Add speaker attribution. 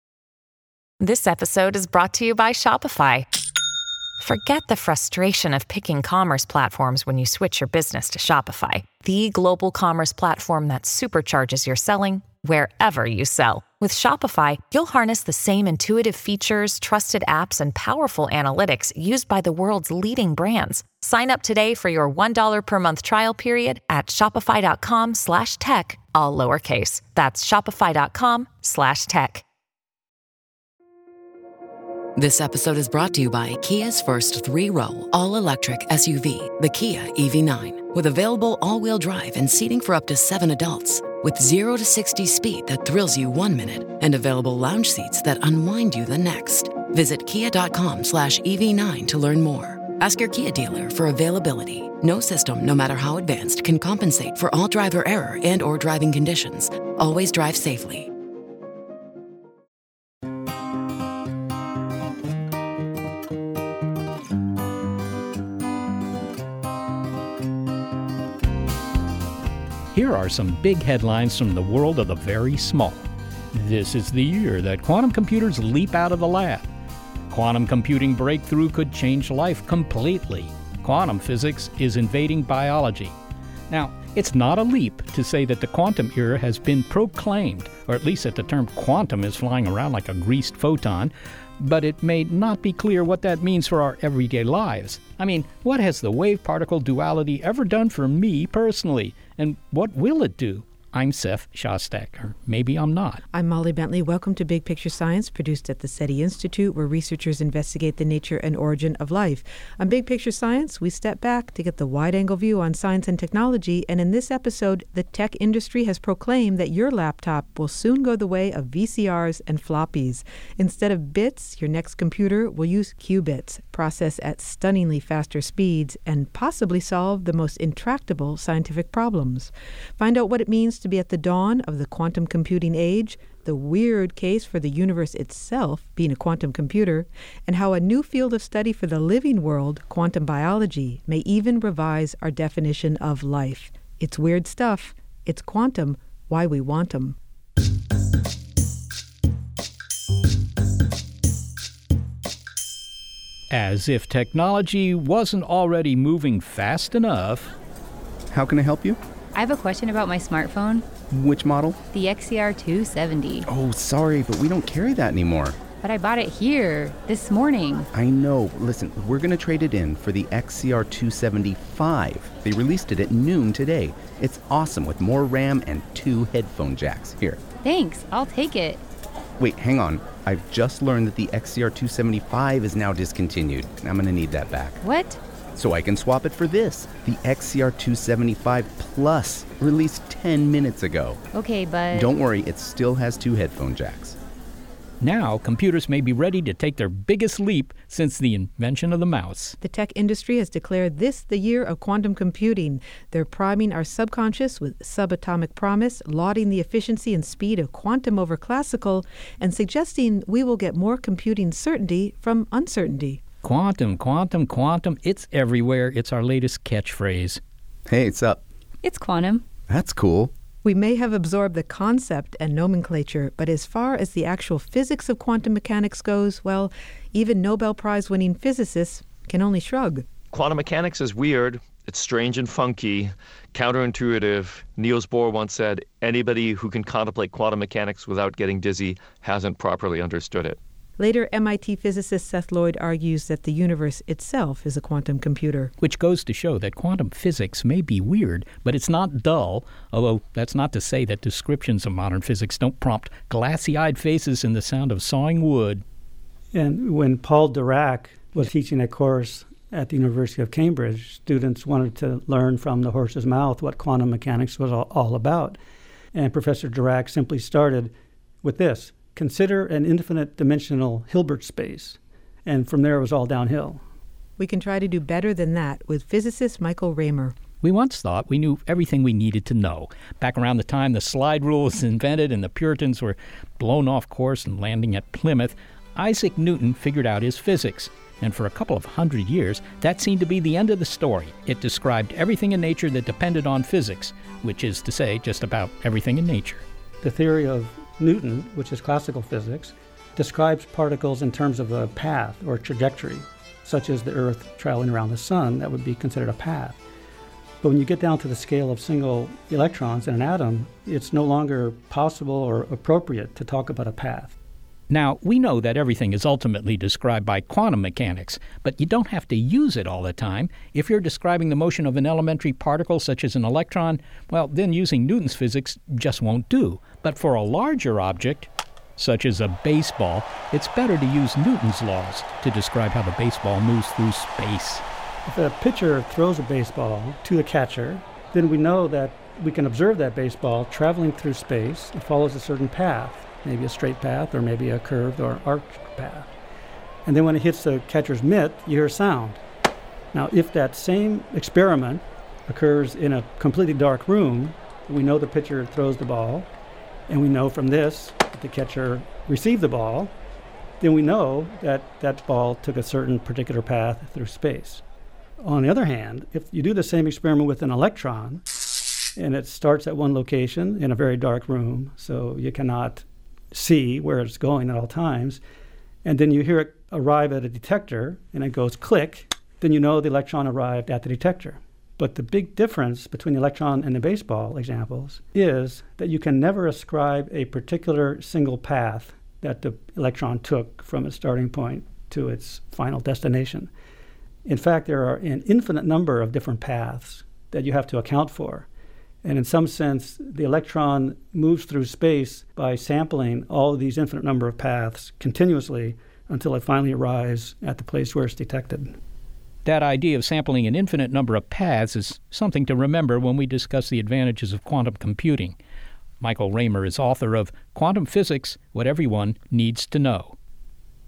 Speaker 1: This episode is brought to you by Shopify. Forget the frustration of picking commerce platforms when you switch your business to Shopify, the global commerce platform that supercharges your selling wherever you sell. With Shopify, you'll harness the same intuitive features, trusted apps, and powerful analytics used by the world's leading brands. Sign up today for your $1 per month trial period at shopify.com slash tech, all lowercase. That's shopify.com slash tech.
Speaker 2: This episode is brought to you by Kia's first three-row, all-electric SUV, the Kia EV9. With available all-wheel drive and seating for up to seven adults with 0 to 60 speed that thrills you one minute and available lounge seats that unwind you the next. Visit kia.com slash EV9 to learn more. Ask your Kia dealer for availability. No system, no matter how advanced, can compensate for all driver error and or driving conditions. Always drive safely.
Speaker 3: Here are some big headlines from the world of the very small. This is the year that quantum computers leap out of the lab. Quantum computing breakthrough could change life completely. Quantum physics is invading biology. Now, it's not a leap to say that the quantum era has been proclaimed, or at least that the term quantum is flying around like a greased photon, but it may not be clear what that means for our everyday lives. I mean, what has the wave particle duality ever done for me personally? And what will it do? I'm Seth Shostak, or maybe I'm not.
Speaker 4: I'm Molly Bentley. Welcome to Big Picture Science, produced at the SETI Institute, where researchers investigate the nature and origin of life. On Big Picture Science, we step back to get the wide angle view on science and technology. And in this episode, the tech industry has proclaimed that your laptop will soon go the way of VCRs and floppies. Instead of bits, your next computer will use qubits, process at stunningly faster speeds, and possibly solve the most intractable scientific problems. Find out what it means to be at the dawn of the quantum computing age, the weird case for the universe itself being a quantum computer, and how a new field of study for the living world, quantum biology, may even revise our definition of life. It's weird stuff. It's quantum, why we want 'em.
Speaker 3: As if technology wasn't already moving fast enough.
Speaker 5: How can I help you?
Speaker 6: I have a question about my smartphone.
Speaker 5: Which model?
Speaker 6: The XCR 270.
Speaker 5: Oh, sorry, but we don't carry that anymore.
Speaker 6: But I bought it here this morning.
Speaker 5: I know. Listen, we're going to trade it in for the XCR 275. They released it at noon today. It's awesome with more RAM and two headphone jacks. Here.
Speaker 6: Thanks, I'll take it.
Speaker 5: Wait, hang on. I've just learned that the XCR 275 is now discontinued. I'm going to need that back.
Speaker 6: What?
Speaker 5: So I can swap it for this, the XCR 275 Plus, released 10 minutes ago.
Speaker 6: Okay, but.
Speaker 5: Don't worry, it still has two headphone jacks.
Speaker 3: Now, computers may be ready to take their biggest leap since the invention of the mouse.
Speaker 4: The tech industry has declared this the year of quantum computing. They're priming our subconscious with subatomic promise, lauding the efficiency and speed of quantum over classical, and suggesting we will get more computing certainty from uncertainty.
Speaker 3: Quantum, quantum, quantum, it's everywhere. It's our latest catchphrase.
Speaker 5: Hey, it's up.
Speaker 6: It's quantum.
Speaker 5: That's cool.
Speaker 4: We may have absorbed the concept and nomenclature, but as far as the actual physics of quantum mechanics goes, well, even Nobel Prize winning physicists can only shrug.
Speaker 7: Quantum mechanics is weird. It's strange and funky, counterintuitive. Niels Bohr once said, anybody who can contemplate quantum mechanics without getting dizzy hasn't properly understood it.
Speaker 4: Later, MIT physicist Seth Lloyd argues that the universe itself is a quantum computer.
Speaker 3: Which goes to show that quantum physics may be weird, but it's not dull, although that's not to say that descriptions of modern physics don't prompt glassy eyed faces in the sound of sawing wood.
Speaker 8: And when Paul Dirac was teaching a course at the University of Cambridge, students wanted to learn from the horse's mouth what quantum mechanics was all, all about. And Professor Dirac simply started with this consider an infinite dimensional Hilbert space. And from there, it was all downhill.
Speaker 4: We can try to do better than that with physicist Michael Raymer.
Speaker 3: We once thought we knew everything we needed to know. Back around the time the slide rule was invented and the Puritans were blown off course and landing at Plymouth, Isaac Newton figured out his physics. And for a couple of hundred years, that seemed to be the end of the story. It described everything in nature that depended on physics, which is to say, just about everything in nature.
Speaker 8: The theory of Newton, which is classical physics, describes particles in terms of a path or trajectory, such as the Earth traveling around the Sun, that would be considered a path. But when you get down to the scale of single electrons in an atom, it's no longer possible or appropriate to talk about a path.
Speaker 3: Now, we know that everything is ultimately described by quantum mechanics, but you don't have to use it all the time. If you're describing the motion of an elementary particle, such as an electron, well, then using Newton's physics just won't do. But for a larger object, such as a baseball, it's better to use Newton's laws to describe how the baseball moves through space.
Speaker 8: If a pitcher throws a baseball to the catcher, then we know that we can observe that baseball traveling through space. It follows a certain path maybe a straight path or maybe a curved or arched path. And then when it hits the catcher's mitt, you hear sound. Now, if that same experiment occurs in a completely dark room, we know the pitcher throws the ball, and we know from this that the catcher received the ball, then we know that that ball took a certain particular path through space. On the other hand, if you do the same experiment with an electron, and it starts at one location in a very dark room, so you cannot see where it's going at all times. And then you hear it arrive at a detector and it goes click, then you know the electron arrived at the detector. But the big difference between the electron and the baseball examples is that you can never ascribe a particular single path that the electron took from its starting point to its final destination. In fact, there are an infinite number of different paths that you have to account for. And in some sense, the electron moves through space by sampling all of these infinite number of paths continuously until it finally arrives at the place where it's detected.
Speaker 3: That idea of sampling an infinite number of paths is something to remember when we discuss the advantages of quantum computing. Michael Raymer is author of Quantum Physics What Everyone Needs to Know.